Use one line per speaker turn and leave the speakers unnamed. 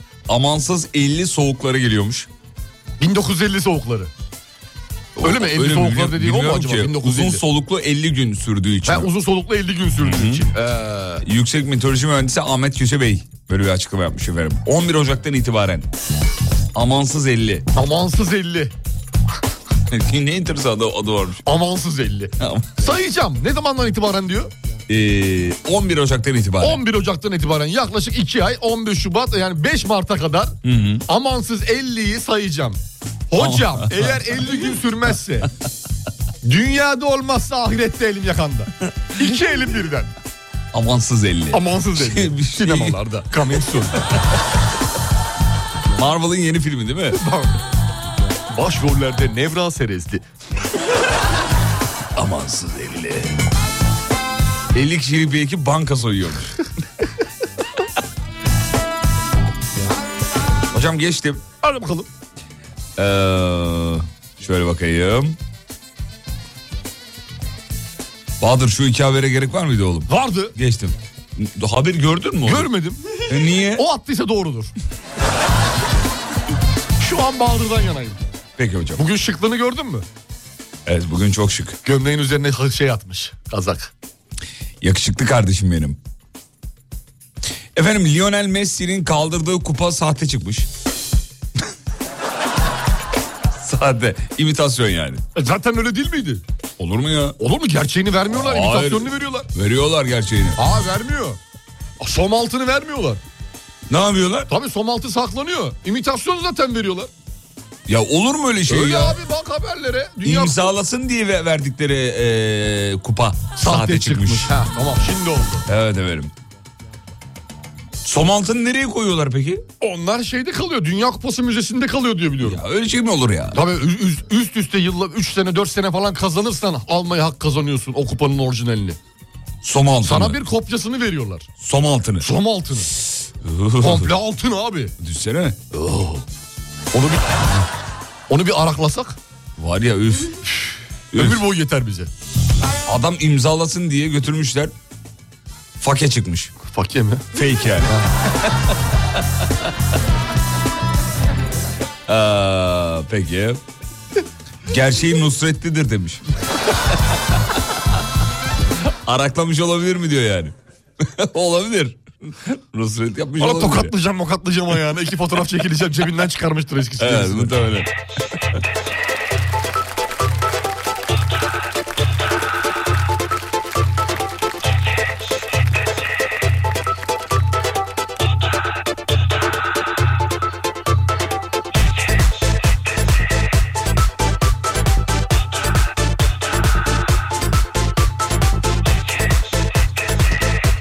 Amansız 50 soğukları geliyormuş.
1950 soğukları. Öyle mi? 50 soğuklar
bilmiyorum-
dediğin o mu
bilmiyorum
acaba?
ki.
1950.
Uzun soluklu 50 gün sürdüğü için.
Ben uzun soluklu 50 gün sürdüğü için. Ee,
Yüksek Meteoroloji Mühendisi Ahmet Köse Bey böyle bir açıklama yapmış efendim. 11 Ocak'tan itibaren. Amansız 50.
amansız 50.
ne enteresan adı, adı varmış.
Amansız 50. Sayacağım. Ne zamandan itibaren diyor?
Ee, 11 Ocak'tan itibaren.
11 Ocak'tan itibaren yaklaşık 2 ay 11 Şubat yani 5 Mart'a kadar amansız 50'yi sayacağım. Hocam eğer 50 gün sürmezse dünyada olmazsa ahirette elim yakanda. İki elim birden.
Amansız 50.
Amansız 50.
Şey, bir şey-
Sinemalarda. Coming soon.
Marvel'ın yeni filmi değil mi?
Başrollerde Nevra Serezli.
Amansız 50. 50 kişilik bir ekip banka soyuyormuş. Hocam geçtim.
Hadi bakalım.
Ee, şöyle bakayım. Bahadır şu iki habere gerek var mıydı oğlum?
Vardı.
Geçtim. Haber gördün mü? onu?
Görmedim.
E, niye?
O attıysa doğrudur. Şu an Bahadır'dan yanayım.
Peki hocam.
Bugün şıklığını gördün mü?
Evet bugün çok şık.
Gömleğin üzerine şey atmış. Kazak.
Yakışıklı kardeşim benim. Efendim Lionel Messi'nin kaldırdığı kupa sahte çıkmış. sahte. imitasyon yani.
E Zaten öyle değil miydi?
Olur mu ya?
Olur mu? Gerçeğini vermiyorlar.
Hayır.
imitasyonunu veriyorlar.
Veriyorlar gerçeğini.
Aa vermiyor. Aa, Som altını vermiyorlar.
Ne yapıyorlar?
Tabii som altı saklanıyor. İmitasyon zaten veriyorlar.
Ya olur mu öyle şey
Öyle
ya?
abi bak haberlere. Dünya
İmzalasın diye ve- verdikleri e, kupa sahte, çıkmış.
Ha, tamam şimdi oldu.
Evet efendim. Som altını nereye koyuyorlar peki?
Onlar şeyde kalıyor. Dünya Kupası Müzesi'nde kalıyor diye biliyorum.
Ya öyle şey mi olur ya?
Tabii ü- üst, üst üste yıllar 3 sene 4 sene falan kazanırsan almaya hak kazanıyorsun o kupanın orijinalini.
Som altını.
Sana bir kopyasını veriyorlar.
Som altını.
Som altını. Komple altın abi.
Düşsene.
Onu bir onu bir araklasak
Var ya üf.
ömür boyu yeter bize.
Adam imzalasın diye götürmüşler. Fake çıkmış.
Fakir mi?
Fake yani. Aa, peki. Gerçeği Nusret'lidir demiş. Araklamış olabilir mi diyor yani. olabilir. Nusret yapmış
Ona
olabilir.
tokatlayacağım mokatlayacağım ayağına. İki fotoğraf çekileceğim cebinden çıkarmıştır eskisi.
Evet
Evet,
muhtemelen.